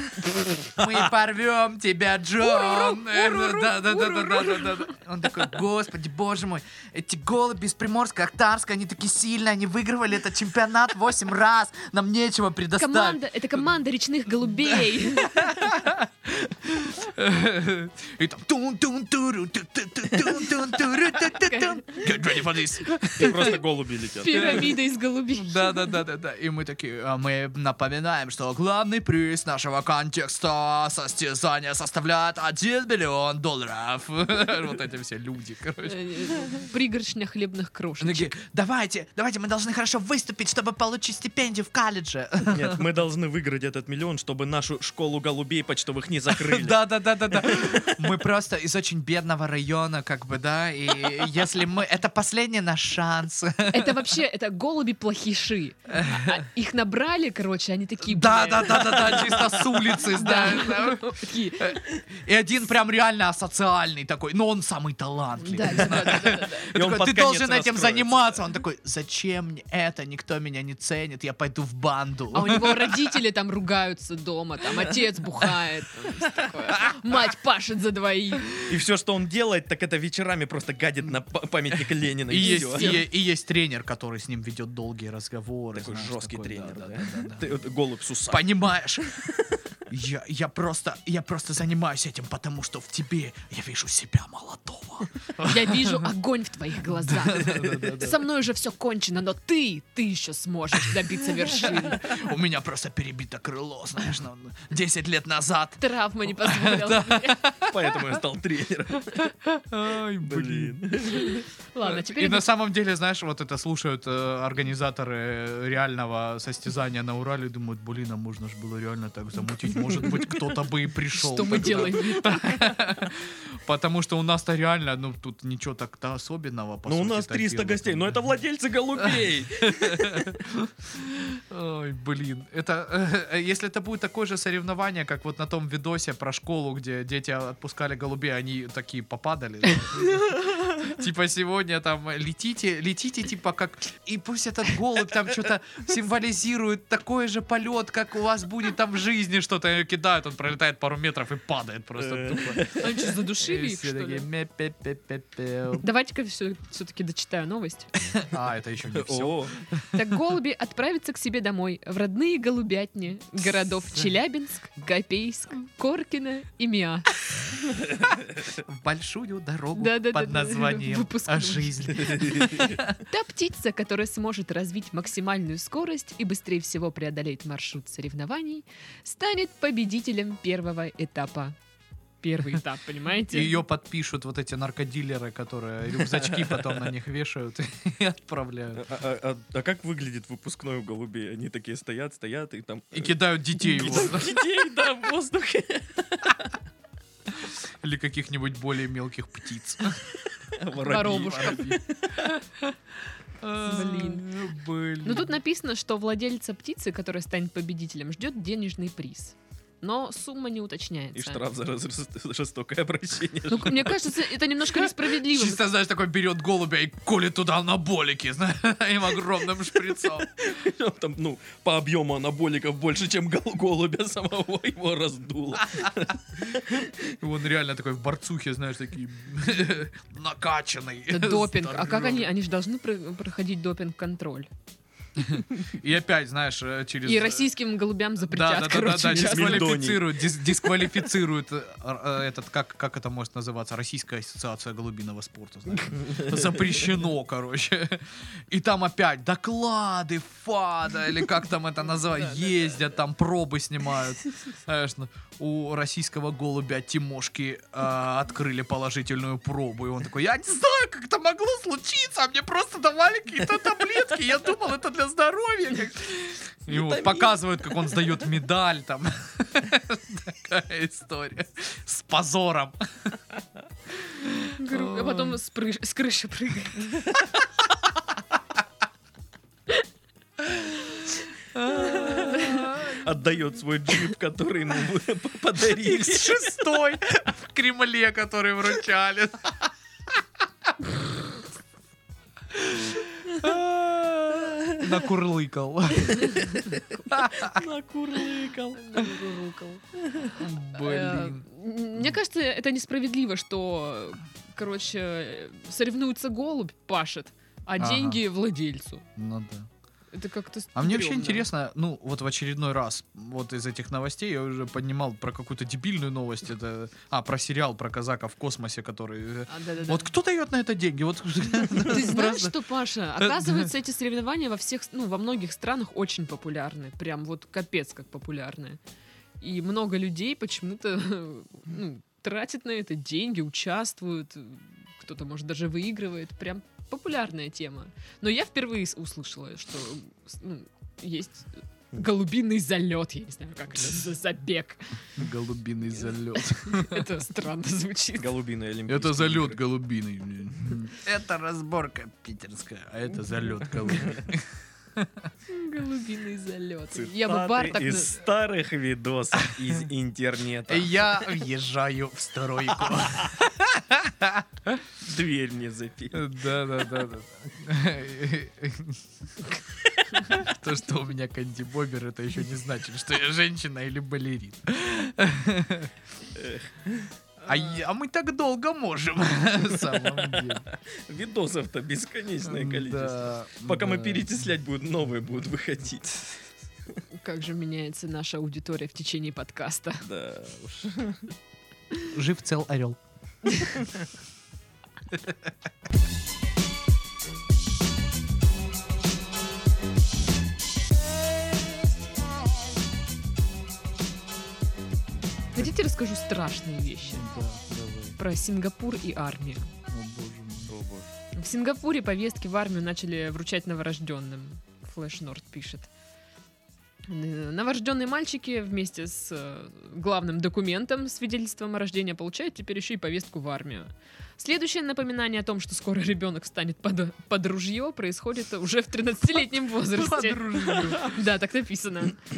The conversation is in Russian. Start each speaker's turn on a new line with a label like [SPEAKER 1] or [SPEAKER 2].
[SPEAKER 1] «Мы порвем тебя, Джон!» Э,
[SPEAKER 2] уруру,
[SPEAKER 1] да, да, да, да, да, да, да. Он такой, господи, боже мой, эти голуби из Приморска, Актарска, они такие сильные, они выигрывали этот чемпионат 8 раз, нам нечего предоставить.
[SPEAKER 2] Команда, это команда речных голубей.
[SPEAKER 1] И там тун тун туру тун тун туру тун Get ready for this.
[SPEAKER 3] И просто голуби летят.
[SPEAKER 2] Пирамида из голубей.
[SPEAKER 1] Да, да, да, да, да. И мы такие, «А мы напоминаем, что главный приз нашего контекста состязания составляет 1 миллион долларов. Вот эти все люди, короче.
[SPEAKER 2] Э, Пригоршня хлебных
[SPEAKER 1] Они
[SPEAKER 2] крошечек.
[SPEAKER 1] такие, давайте, давайте, мы должны хорошо выступить, чтобы получить стипендию в колледже.
[SPEAKER 3] Нет, мы должны выиграть этот миллион, чтобы нашу школу голубей почтовых не закрыли.
[SPEAKER 1] Да, да, да, да, да. Мы просто из очень бедного района, как бы, да, и если мы... Это последний наш шанс.
[SPEAKER 2] Это вообще, это голуби-плохиши. А Их набрали, короче, они такие...
[SPEAKER 1] Да,
[SPEAKER 2] бля,
[SPEAKER 1] да, да, да, да, чисто с улицы, да. да.
[SPEAKER 2] Такие,
[SPEAKER 1] И один прям реально асоциальный такой, но он самый талантливый.
[SPEAKER 2] да, да, да, да, да.
[SPEAKER 3] И он
[SPEAKER 1] Такой,
[SPEAKER 3] под
[SPEAKER 1] ты
[SPEAKER 3] конец
[SPEAKER 1] должен этим
[SPEAKER 3] раскроется».
[SPEAKER 1] заниматься. Он такой, зачем мне это? Никто меня не ценит, я пойду в банду.
[SPEAKER 2] А у него родители там ругаются дома, там отец бухает, там всё такое. мать пашет за двоих.
[SPEAKER 3] И все, что он делает, так это вечерами просто гадит на па- памятник Ленина.
[SPEAKER 1] И
[SPEAKER 3] всё.
[SPEAKER 1] есть, и, е- и есть тренер, который с ним ведет долгие разговоры.
[SPEAKER 3] Такой
[SPEAKER 1] знаешь,
[SPEAKER 3] жесткий
[SPEAKER 1] такой,
[SPEAKER 3] тренер.
[SPEAKER 1] да,
[SPEAKER 3] да.
[SPEAKER 1] да, да, да.
[SPEAKER 3] Ты- вот Голубь с усами.
[SPEAKER 1] Понимаешь? Я, я просто я просто занимаюсь этим, потому что в тебе я вижу себя молодого.
[SPEAKER 2] Я вижу огонь в твоих глазах. Со мной уже все кончено, но ты, ты еще сможешь добиться вершины.
[SPEAKER 1] У меня просто перебито крыло, знаешь, ну, 10 лет назад.
[SPEAKER 2] Травма не позволила. мне.
[SPEAKER 3] Поэтому я стал тренером.
[SPEAKER 1] Ай,
[SPEAKER 3] Блин.
[SPEAKER 2] Ладно, теперь
[SPEAKER 1] И А на
[SPEAKER 2] это-
[SPEAKER 1] самом деле, знаешь, вот это слушают э, организаторы реального состязания на Урале и думают, блин, а можно же было реально так замутить. Может быть, кто-то бы и пришел.
[SPEAKER 2] что мы
[SPEAKER 1] тогда».
[SPEAKER 2] делаем?
[SPEAKER 1] Потому что у нас-то реально нормально, ну тут ничего так-то особенного. по
[SPEAKER 3] Ну у
[SPEAKER 1] сути,
[SPEAKER 3] нас
[SPEAKER 1] так
[SPEAKER 3] 300
[SPEAKER 1] делают.
[SPEAKER 3] гостей, но это владельцы голубей.
[SPEAKER 1] Ой, блин. Это, э, если это будет такое же соревнование, как вот на том видосе про школу, где дети отпускали голубей, они такие попадали. Типа сегодня там летите, летите типа как... И пусть этот голубь там что-то символизирует такой же полет, как у вас будет там в жизни что-то. Её кидают, он пролетает пару метров и падает просто
[SPEAKER 3] Э.
[SPEAKER 1] тупо.
[SPEAKER 2] Они что, задушили
[SPEAKER 1] И
[SPEAKER 2] их,
[SPEAKER 1] все
[SPEAKER 2] что
[SPEAKER 1] такие
[SPEAKER 2] ли?
[SPEAKER 1] «Мя-пя-пя-пя-пя».
[SPEAKER 2] Давайте-ка все-таки дочитаю новость.
[SPEAKER 1] А, это еще не все.
[SPEAKER 3] О,
[SPEAKER 2] Так голуби отправятся к себе домой, в родные голубятни городов Челябинск, Копейск, Коркино и Миа.
[SPEAKER 1] В большую дорогу
[SPEAKER 2] Да-да-да-да.
[SPEAKER 1] под названием
[SPEAKER 2] Выпускной.
[SPEAKER 1] «А жизнь».
[SPEAKER 2] Та птица, которая сможет развить максимальную скорость и быстрее всего преодолеет маршрут соревнований, станет победителем первого этапа. Первый этап,
[SPEAKER 1] И
[SPEAKER 2] понимаете?
[SPEAKER 1] ее подпишут вот эти наркодилеры, которые рюкзачки потом на них вешают и
[SPEAKER 3] а-
[SPEAKER 1] отправляют.
[SPEAKER 3] а- а- а как выглядит выпускной у голубей? Они такие стоят, стоят и там...
[SPEAKER 1] И кидают детей в воздух.
[SPEAKER 3] Детей, да, в воздухе.
[SPEAKER 1] или каких-нибудь более мелких птиц.
[SPEAKER 3] э,
[SPEAKER 2] Воробушка.
[SPEAKER 1] Блин. Э, Блин.
[SPEAKER 2] Но Ну тут написано, что владельца птицы, которая станет победителем, ждет денежный приз. Но сумма не уточняется.
[SPEAKER 3] И штраф за раз- жест- жестокое обращение.
[SPEAKER 2] Ну, мне кажется, это немножко несправедливо.
[SPEAKER 1] Чисто, знаешь, такой берет голубя и колет туда анаболики, знаешь, им огромным шприцом.
[SPEAKER 3] Там, ну, по объему анаболиков больше, чем гол- голубя самого его раздуло.
[SPEAKER 1] И он реально такой в борцухе, знаешь, такие накачанный.
[SPEAKER 2] Это допинг. А как
[SPEAKER 1] здоровый.
[SPEAKER 2] они? Они же должны про- проходить допинг-контроль.
[SPEAKER 1] И опять, знаешь, э, через...
[SPEAKER 2] И
[SPEAKER 1] э,
[SPEAKER 2] российским голубям запретят,
[SPEAKER 1] да,
[SPEAKER 2] короче.
[SPEAKER 1] да, да,
[SPEAKER 2] участвовать.
[SPEAKER 1] дисквалифицируют, дис- дисквалифицируют э, э, этот, как, как это может называться, Российская ассоциация голубиного спорта. знаешь. Запрещено, короче. И там опять доклады, фада, или как там это называют, ездят, там пробы снимают. Знаешь, ну, у российского голубя Тимошки э, открыли положительную пробу, и он такой, я не знаю, как это могло случиться, а мне просто давали какие-то таблетки, я думал, это для здоровья. как-то». И вот
[SPEAKER 3] Витамин.
[SPEAKER 1] показывают, как он сдает медаль там. Такая история. С позором.
[SPEAKER 2] Гру- А потом с, пры- с крыши прыгает.
[SPEAKER 3] Отдает свой джип, который ему подарили.
[SPEAKER 1] Шестой в Кремле, который вручали. Накурлыкал.
[SPEAKER 3] Накурлыкал.
[SPEAKER 2] Э,
[SPEAKER 1] Блин.
[SPEAKER 2] Мне кажется, это несправедливо, что, короче, соревнуется голубь, пашет, а
[SPEAKER 1] Ага.
[SPEAKER 2] деньги владельцу.
[SPEAKER 1] Ну да.
[SPEAKER 2] Это как-то
[SPEAKER 1] А мне вообще
[SPEAKER 2] стрёмно.
[SPEAKER 1] интересно, ну, вот в очередной раз, вот из этих новостей я уже поднимал про какую-то дебильную новость. Это, а, про сериал про казака в космосе, который... э,
[SPEAKER 2] А, да-да-да.
[SPEAKER 1] Вот кто дает на это деньги? Вот
[SPEAKER 2] Ты знаешь,
[SPEAKER 1] просто-
[SPEAKER 2] что, Паша, оказывается, эти соревнования во всех, ну, во многих странах очень популярны. Прям вот капец как популярны. И много людей почему-то ну, тратят на это деньги, участвуют. Кто-то, может, даже выигрывает. Прям популярная тема. Но я впервые с- услышала, что ну, есть голубиный залет, я не знаю, как это, за- забег.
[SPEAKER 1] Голубиный залет.
[SPEAKER 2] Это странно звучит.
[SPEAKER 3] Голубиный олимпийский.
[SPEAKER 1] Это залет голубиный. блин. Это разборка питерская, а это залет голубиный.
[SPEAKER 2] Голубиный залет. Я бы бар так... на-
[SPEAKER 3] из старых видосов из интернета.
[SPEAKER 1] Я въезжаю в стройку.
[SPEAKER 3] Дверь мне запи.
[SPEAKER 1] Да, да, да, да. То, что у меня кандибобер, это еще не значит, что я женщина или балерин. А, я- а мы так долго можем, на самом деле.
[SPEAKER 3] Видосов-то бесконечное количество.
[SPEAKER 1] Да,
[SPEAKER 3] Пока мы
[SPEAKER 1] да.
[SPEAKER 3] перечислять будем, новые будут выходить.
[SPEAKER 2] Как же меняется наша аудитория в течение подкаста.
[SPEAKER 3] Да уж.
[SPEAKER 1] Жив цел орел.
[SPEAKER 2] Хотите, расскажу страшные вещи про Сингапур и армию. В Сингапуре повестки в армию начали вручать новорожденным. Флэш Норд пишет. Новорожденные мальчики вместе с э, главным документом, свидетельством о рождении, получают теперь еще и повестку в армию. Следующее напоминание о том, что скоро ребенок станет под, под ружье, происходит уже в 13-летнем возрасте. Да, так написано.